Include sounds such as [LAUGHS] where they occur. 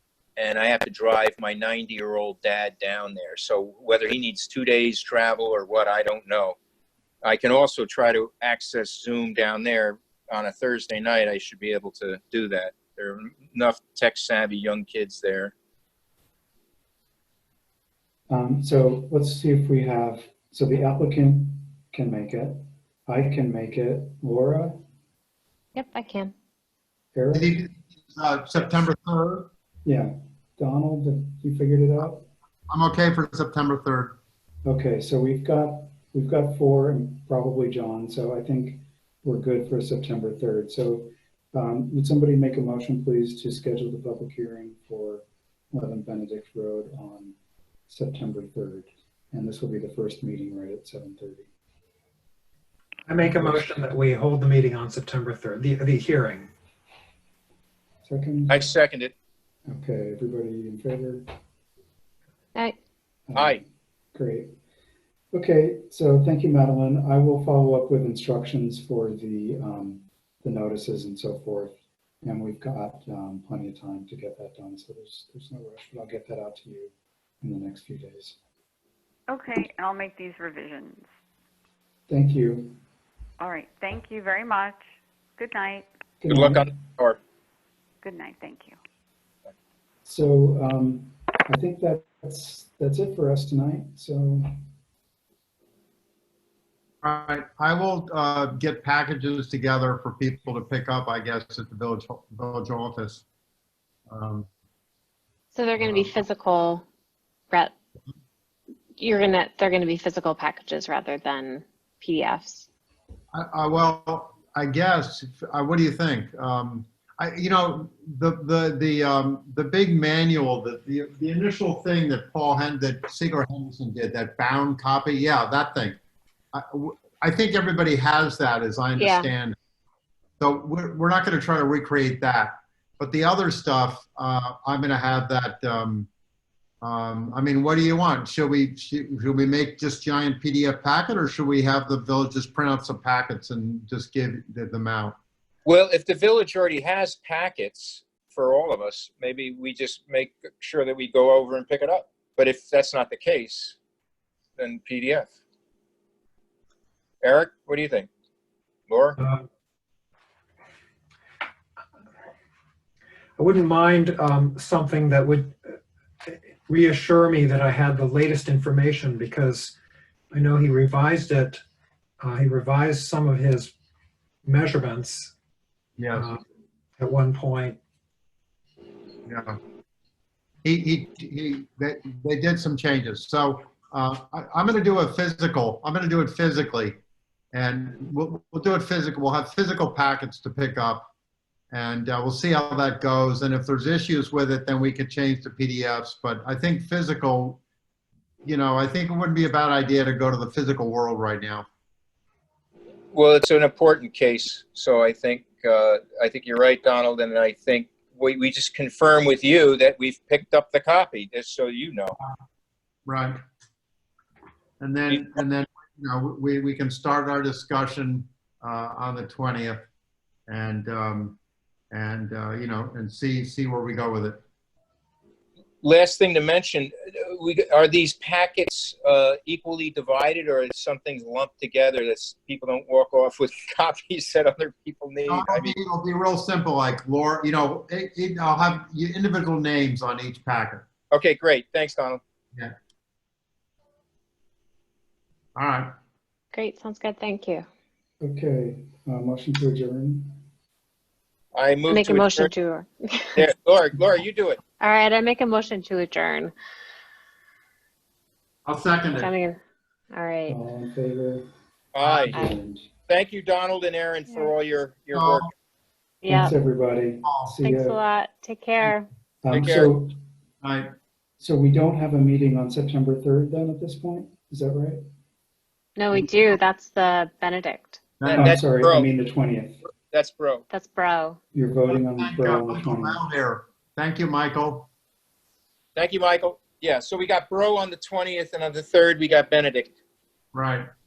and I have to drive my 90-year-old dad down there. So whether he needs two days travel or what, I don't know. I can also try to access Zoom down there on a Thursday night. I should be able to do that. There are enough tech-savvy young kids there. Um, so let's see if we have, so the applicant can make it. I can make it. Laura, Yep, I can. I Eric, think it's, uh, September 3rd. yeah. Donald, have you figured it out? I'm okay for September 3rd. Okay, so we've got, we've got four and probably John, so I think we're good for September 3rd. So um, would somebody make a motion, please, to schedule the public hearing for 11 Benedict Road on September 3rd? And this will be the first meeting right at 7:30. I make a motion that we hold the meeting on September 3rd, the, the hearing. Second? I second it. Okay, everybody in favor? I, Um, Aye. Great. Okay, so thank you, Madeline. I will follow up with instructions for the, um, the notices and so forth. And we've got, um, plenty of time to get that done, so there's, there's no rush, but I'll get that out to you in the next few days. Okay, I'll make these revisions. Thank you. All right, thank you very much. Good night. Good luck night. on, or Good night, thank you. So, um, I think that's, that's it for us tonight, so, All right, I will uh, get packages together for people to pick up, I guess, at the village, village office. Um, so they're going to be physical, Brett. You're going to, they're going to be physical packages rather than PDFs. I, I, well, I guess, I, uh, what do you think? Um, I, you know, the, the, the, um, the big manual, the, the, the initial thing that Paul Hen, that Siegler Henderson did, that bound copy, yeah, that thing. I, w- I think everybody has that, as I Yeah. understand. So we're, we're not gonna try to recreate that, but the other stuff, uh, I'm gonna have that, um, um, I mean, what do you want? Should we, should should we make just giant PDF packet or should we have the village just print out some packets and just give them out? Well, if the village already has packets for all of us, maybe we just make sure that we go over and pick it up. But if that's not the case, then PDF. Eric, what do you think? Laura? Uh, I wouldn't mind um, something that would uh, reassure me that I had the latest information because I know he revised it. Uh, He revised some of his measurements Yes. uh, at one point. Yeah. He, he, he, they, they did some changes. So, uh, I, I'm gonna do a physical, I'm gonna do it physically. And we'll, we'll do it physical, we'll have physical packets to pick up. And, uh, we'll see how that goes. And if there's issues with it, then we could change to PDFs. But I think physical, you know, I think it wouldn't be a bad idea to go to the physical world right now. Well, it's an important case, so I think, uh, I think you're right, Donald, and I think we, we just confirm with you that we've picked up the copy, just so you know. Right. And then, and then, you know, we, we can start our discussion uh, on the 20th and, um, and, uh, you know, and see, see where we go with it. Last thing to mention, uh, we, are these packets, uh, equally divided, or is something lumped together that people don't walk off with [LAUGHS] copies that other people need? I It'll be, mean, it'll be real simple, like Laura, you know, it, it, I'll have your individual names on each packet. okay, great, thanks, Donald. All right. Great, sounds good, thank you. okay, uh, motion to adjourn. I move to. Make a motion adjourn- to, all Yeah, Laura, Laura, you do it. right, I make a motion to adjourn. I'll second I it. mean, all right. All in favor? Aye, Aye. Adjourned. thank you, Donald and Aaron, for all your, your work. Yeah, Thanks, everybody. See thanks a ya. lot. Take care. Um, Take care. So, All right. so we don't have a meeting on September 3rd then at this point? Is that right? No, we do. That's the Benedict. That- I'm Uh, that's sorry, I broke. mean the 20th. That's bro. That's Bro. You're voting on Thank Borough on you, the Michael 20th. Brown here. Thank you, Michael. Thank you, Michael. Yeah, so we got Bro on the 20th, and on the 3rd, we got Benedict. Right.